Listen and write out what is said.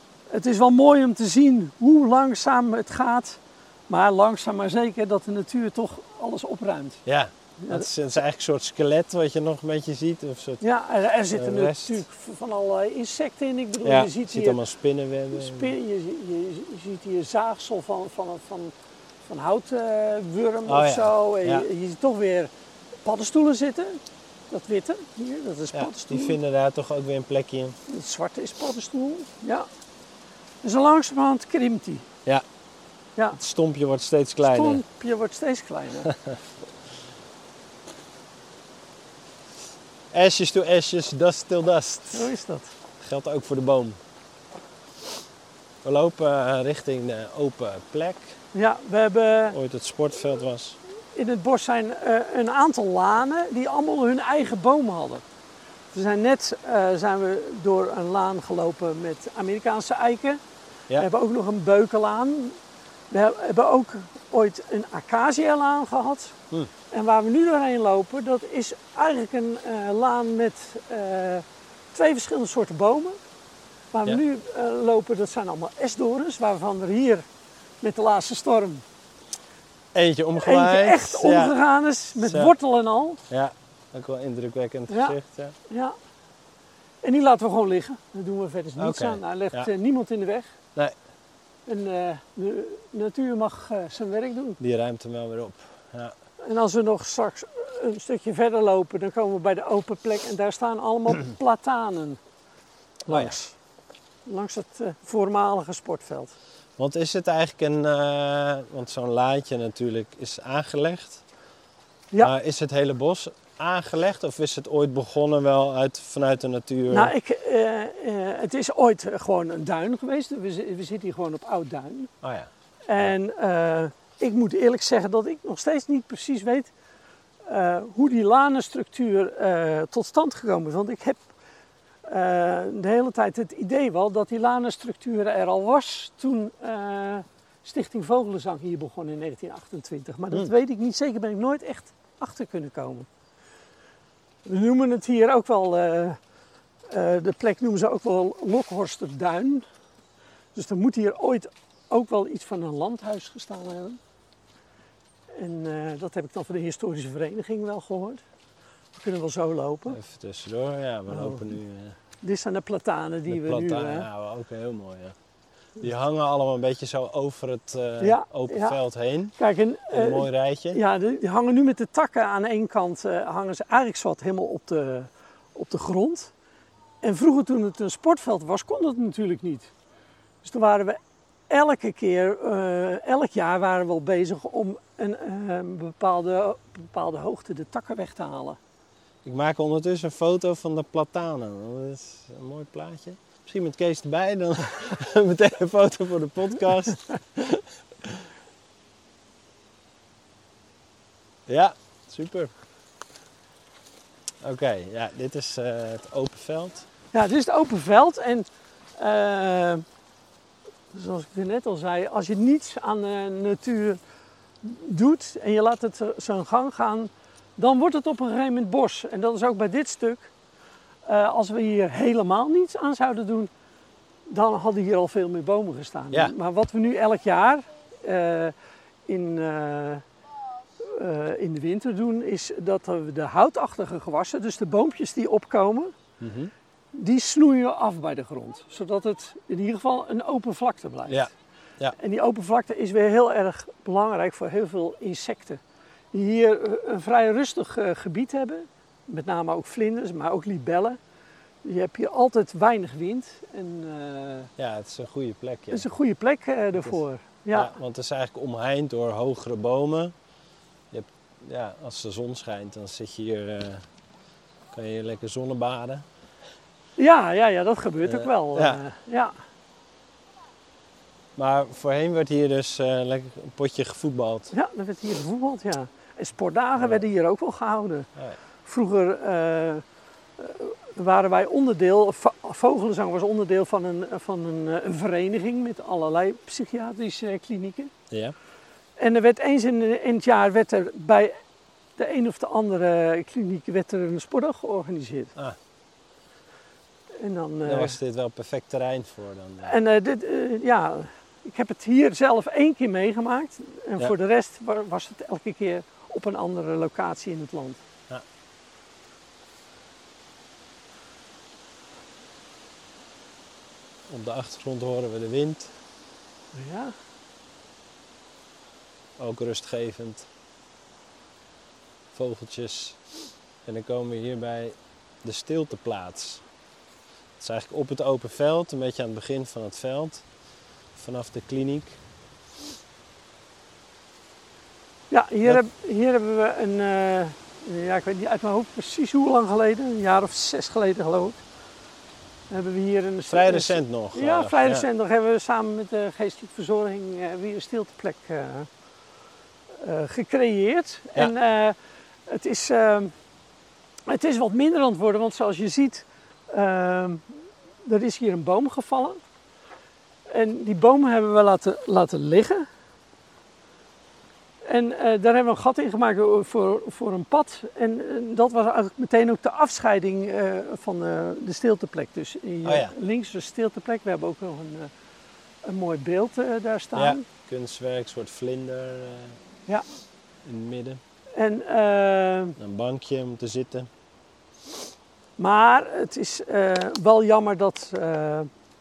het is wel mooi om te zien hoe langzaam het gaat. Maar langzaam maar zeker dat de natuur toch alles opruimt. ja. Dat is, dat is eigenlijk een soort skelet wat je nog een beetje ziet. Of soort, Ja, er, er zitten De Eh, rest. natuurlijk van allerlei insecten in. Ik bedoel, ja, je ziet hier allemaal spinnenwebben. spin, je, zie- je, je ziet hier zaagsel van, van, van, van houtwurm Oh of ja, zo. En ja. je, je ziet toch weer paddenstoelen zitten. Dat witte hier, dat is ja, paddenstoel. die vinden daar toch ook weer een plekje in. Het zwarte is paddenstoel, ja. En zo langzamerhand krimpt hij. Ja, Ja, het stompje wordt steeds het kleiner. stompje wordt steeds kleiner. Ashes to ashes, dust till dust. Zo is dat. Geldt ook voor de boom. We lopen eh, richting de open plek. Ja, we hebben Ooit het sportveld was. in het bos zijn eh, een aantal lanen die allemaal hun eigen boom hadden. We zijn net eh, zijn we door een laan gelopen met Amerikaanse eiken. We Ja, hebben ook nog een beukenlaan. We he- hebben ook ooit een acacia-laan gehad. Hm. En waar we nu doorheen lopen, dat is eigenlijk een eh, laan met eh, twee verschillende soorten bomen. Waar we Ja. nu eh, lopen, dat zijn allemaal esdorens, waarvan er hier met de laatste storm eentje eentje omgewaaid. echt ja. omgegaan is, met Zo. wortel en al. ja, ook wel indrukwekkend Ja. gezicht. Ja. Ja. En die laten we gewoon liggen. Daar doen we verder niets Oké, aan. Daar legt ja. eh, niemand in de weg. Nee, En eh, de natuur mag eh, zijn werk doen. die ruimt hem wel weer op. Ja. En als we nog straks een stukje verder lopen, dan komen we bij de open plek en daar staan allemaal platanen langs. Langs het eh, voormalige sportveld. Want is het eigenlijk een... eh, want zo'n laadje natuurlijk is aangelegd. Ja. Maar is het hele bos aangelegd? Of is het ooit begonnen wel uit, vanuit de natuur? Nou, ik, eh, eh, het is ooit gewoon een duin geweest. We, zi- we zitten hier gewoon op oud duin. Oh ja. En eh, ik moet eerlijk zeggen dat ik nog steeds niet precies weet eh, hoe die lanenstructuur eh, tot stand gekomen is. Want ik heb eh, de hele tijd het idee wel dat die lanenstructuur er al was toen eh, Stichting Vogelenzang hier begon in 1928. Maar dat Hmm. weet ik niet zeker, ben ik nooit echt achter kunnen komen. We noemen het hier ook wel, eh, eh, de plek noemen ze ook wel Lokhorsterduin. Dus er moet hier ooit ook wel iets van een landhuis gestaan hebben. En eh, dat heb ik dan van de historische vereniging wel gehoord. We kunnen wel zo lopen. Even tussendoor. Ja, we Oh. lopen nu... eh, Dit zijn de platanen die De we platanen, nu... eh, ja, ook heel mooi. Ja. Die hangen allemaal een beetje zo over het eh, Ja, open ja. veld heen. Kijk, en, Een eh, mooi rijtje. ja, die die hangen nu met de takken aan één kant. eh, hangen ze eigenlijk zat helemaal op de, op de grond. En vroeger toen het een sportveld was, kon dat natuurlijk niet. Dus toen waren we elke keer, eh, elk jaar waren we al bezig om een, eh, een bepaalde, op een bepaalde hoogte de takken weg te halen. Ik maak ondertussen een foto van de platanen. Dat is een mooi plaatje. Misschien met Kees erbij, dan meteen een foto voor de podcast. Ja, super. Oké, ja, dit is eh, het open veld. Ja, dit is het open veld. En eh, zoals ik er net al zei, als je niets aan de natuur doet en je laat het zo'n gang gaan, dan wordt het op een gegeven moment bos. En dat is ook bij dit stuk. Eh, als we hier helemaal niets aan zouden doen, dan hadden hier al veel meer bomen gestaan. Ja. Maar wat we nu elk jaar eh, in, eh, eh, in de winter doen, is dat we de houtachtige gewassen, dus de boompjes die opkomen, Mhm. die snoeien we af bij de grond. Zodat het in ieder geval een open vlakte blijft. Ja. Ja. En die open vlakte is weer heel erg belangrijk voor heel veel insecten. Die hier eh, een vrij rustig eh, gebied hebben. Met name ook vlinders, maar ook libellen. Je hebt hier altijd weinig wind. En eh Ja, het is een goede plek. Ja. het is een goede plek eh ervoor. Ja, Ja, want het is eigenlijk omheind door hogere bomen. Je hebt, ja, als de zon schijnt, dan zit je hier, eh, kan je hier lekker zonnebaden. ja, ja, ja dat gebeurt ook Eh, wel. ja. eh, ja. Maar voorheen werd hier dus eh, lekker een potje gevoetbald. ja, dat werd hier gevoetbald. Ja. En sportdagen Ja. werden hier ook wel gehouden. Ja, Vroeger eh, eh, waren wij onderdeel, va- Vogelenzang was onderdeel van, een, van een, eh, een vereniging met allerlei psychiatrische eh, klinieken. ja. En er werd eens in, in het jaar werd er bij de een of de andere kliniek werd er een sportdag georganiseerd. Ah. En dan, eh, daar was dit wel perfect terrein voor dan. en eh, dit, eh, ja, ik heb het hier zelf één keer meegemaakt. En Ja. voor de rest wa- was het elke keer op een andere locatie in het land. Op de achtergrond horen we de wind, Oh Ja. ook rustgevend. Vogeltjes. En dan komen we hier bij de stilteplaats. Het is eigenlijk op het open veld, een beetje aan het begin van het veld. Vanaf de kliniek. Ja, hier, Dat- heb, hier hebben we een, eh, ja, ik weet niet uit mijn hoofd precies hoe lang geleden, een jaar of zes geleden geloof ik, hebben we hier een... Vrij een- recent nog. Ja, eh, vrij recent nog hebben we samen met de geestelijke verzorging eh, weer een stilteplek eh, eh, gecreëerd. Ja. En eh, het, is, ehm, het is wat minder aan het worden, want zoals je ziet, ehm, er is hier een boom gevallen. En die boom hebben we laten, laten liggen. En eh, daar hebben we een gat in gemaakt voor, voor een pad. En eh, dat was eigenlijk meteen ook de afscheiding eh, van eh, de stilteplek. Dus hier Oh ja. links een stilteplek. We hebben ook nog een, eh, een mooi beeld eh, daar staan. Ja, kunstwerk, soort vlinder. eh, Ja. In het midden. En, eh, Een bankje om te zitten. maar het is eh, wel jammer dat, eh,